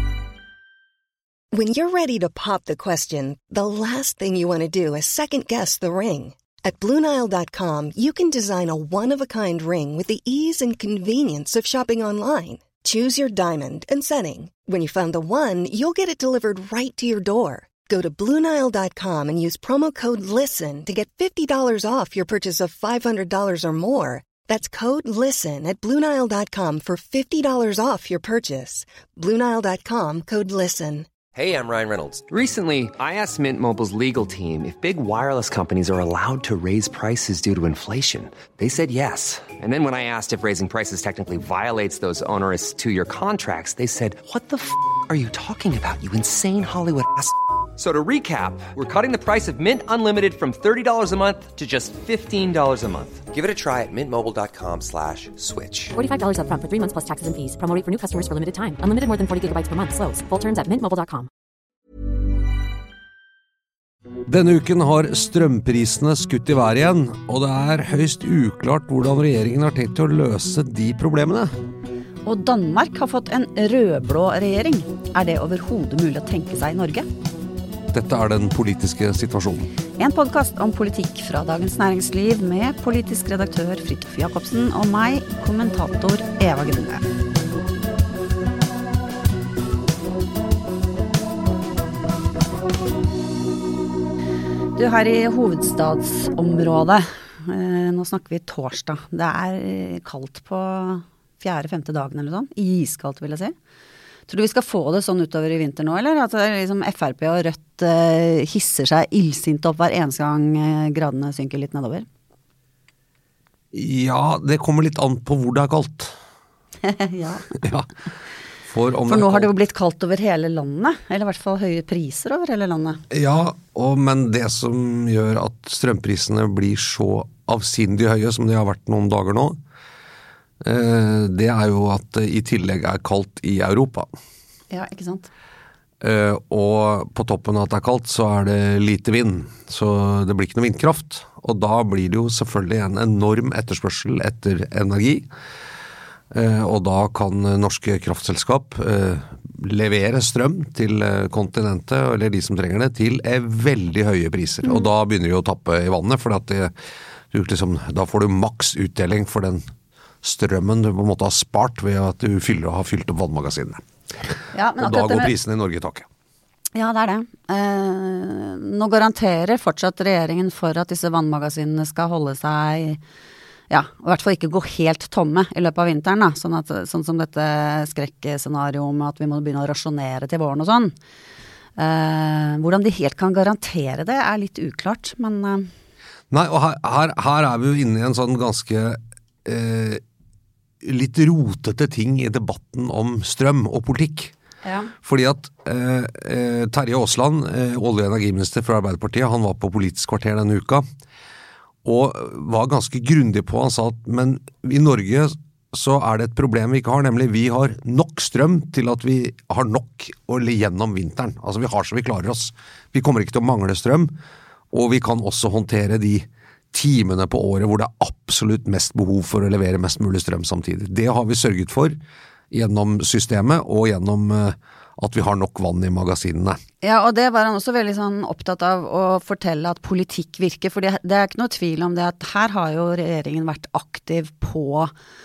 When you're ready to pop the question, the last thing you want to do is second guess the ring. At Bluenile.com, you can design a one of a kind ring with the ease and convenience of shopping online. Choose your diamond and setting. When you find the one, you'll get it delivered right to your door. Go to Bluenile.com and use promo code LISTEN to get $50 off your purchase of $500 or more. That's code LISTEN at Bluenile.com for $50 off your purchase. Bluenile.com code LISTEN. Hey, I'm Ryan Reynolds. Recently, I asked Mint Mobile's legal team if big wireless companies are allowed to raise prices due to inflation. They said yes. And then when I asked if raising prices technically violates those onerous two year contracts, they said, What the f are you talking about, you insane Hollywood ass? So to recap, we're cutting the price of Mint Unlimited from $30 a month to just $15 a month. Give it a try at mintmobile.com slash switch. $45 upfront for three months plus taxes and fees. Promo for new customers for limited time. Unlimited more than 40 gigabytes per month. Slows. Full terms at mintmobile.com. Denne uken har strømprisene skutt i været igjen, og det er høyst uklart hvordan regjeringen har tenkt å løse de problemene. Og Danmark har fått en rød-blå regjering. Er det overhodet mulig å tenke seg i Norge? Dette er den politiske situasjonen. En podkast om politikk fra Dagens Næringsliv med politisk redaktør Fridtjof Jacobsen og meg, kommentator Eva Grunde. Du, her i hovedstadsområdet, eh, nå snakker vi torsdag. Det er eh, kaldt på fjerde-femte dagen eller sånn. Iskaldt, vil jeg si. Tror du vi skal få det sånn utover i vinter nå, eller? At liksom Frp og Rødt eh, hisser seg illsinte opp hver eneste gang eh, gradene synker litt nedover? Ja, det kommer litt an på hvor det er kaldt. ja. Ja. For, For nå har det jo blitt kaldt over hele landet. Eller i hvert fall høye priser over hele landet. Ja, og, men det som gjør at strømprisene blir så avsindig høye som de har vært noen dager nå, det er jo at det i tillegg er kaldt i Europa. Ja, ikke sant? Eh, og på toppen av at det er kaldt, så er det lite vind. Så det blir ikke noe vindkraft. Og da blir det jo selvfølgelig en enorm etterspørsel etter energi. Eh, og da kan norske kraftselskap eh, levere strøm til eh, kontinentet, eller de som trenger det, til eh, veldig høye priser. Og da begynner de å tappe i vannet, for liksom, da får du maks utdeling for den strømmen du på en måte har spart ved at du fyller, har fylt opp vannmagasinene. Ja, men Og da går prisene i Norge i taket. Ja, det er det. Eh, nå garanterer fortsatt regjeringen for at disse vannmagasinene skal holde seg ja, i hvert fall ikke gå helt tomme i løpet av vinteren. Da. Sånn, at, sånn som dette skrekkscenarioet med at vi må begynne å rasjonere til våren og sånn. Eh, hvordan de helt kan garantere det, er litt uklart, men eh, Nei, og her, her, her er vi jo inne i en sånn ganske eh, litt rotete ting i debatten om strøm og politikk. ja. Fordi at eh, eh, Terje Aasland, eh, olje- og energiminister fra Arbeiderpartiet, han var på Politisk kvarter denne uka. Og var ganske grundig på, han sa at men i Norge så er det et problem vi ikke har, nemlig vi har nok strøm til at vi har nok å le gjennom vinteren. Altså vi har så vi klarer oss. Vi kommer ikke til å mangle strøm, og vi kan også håndtere de timene på året hvor det er absolutt mest behov for å levere mest mulig strøm samtidig. Det har vi sørget for gjennom systemet og gjennom eh, at vi har nok vann i magasinene. Ja, og det var han også veldig sånn opptatt av å fortelle at politikk virker. For det er ikke noe tvil om det at her har jo regjeringen vært aktiv på,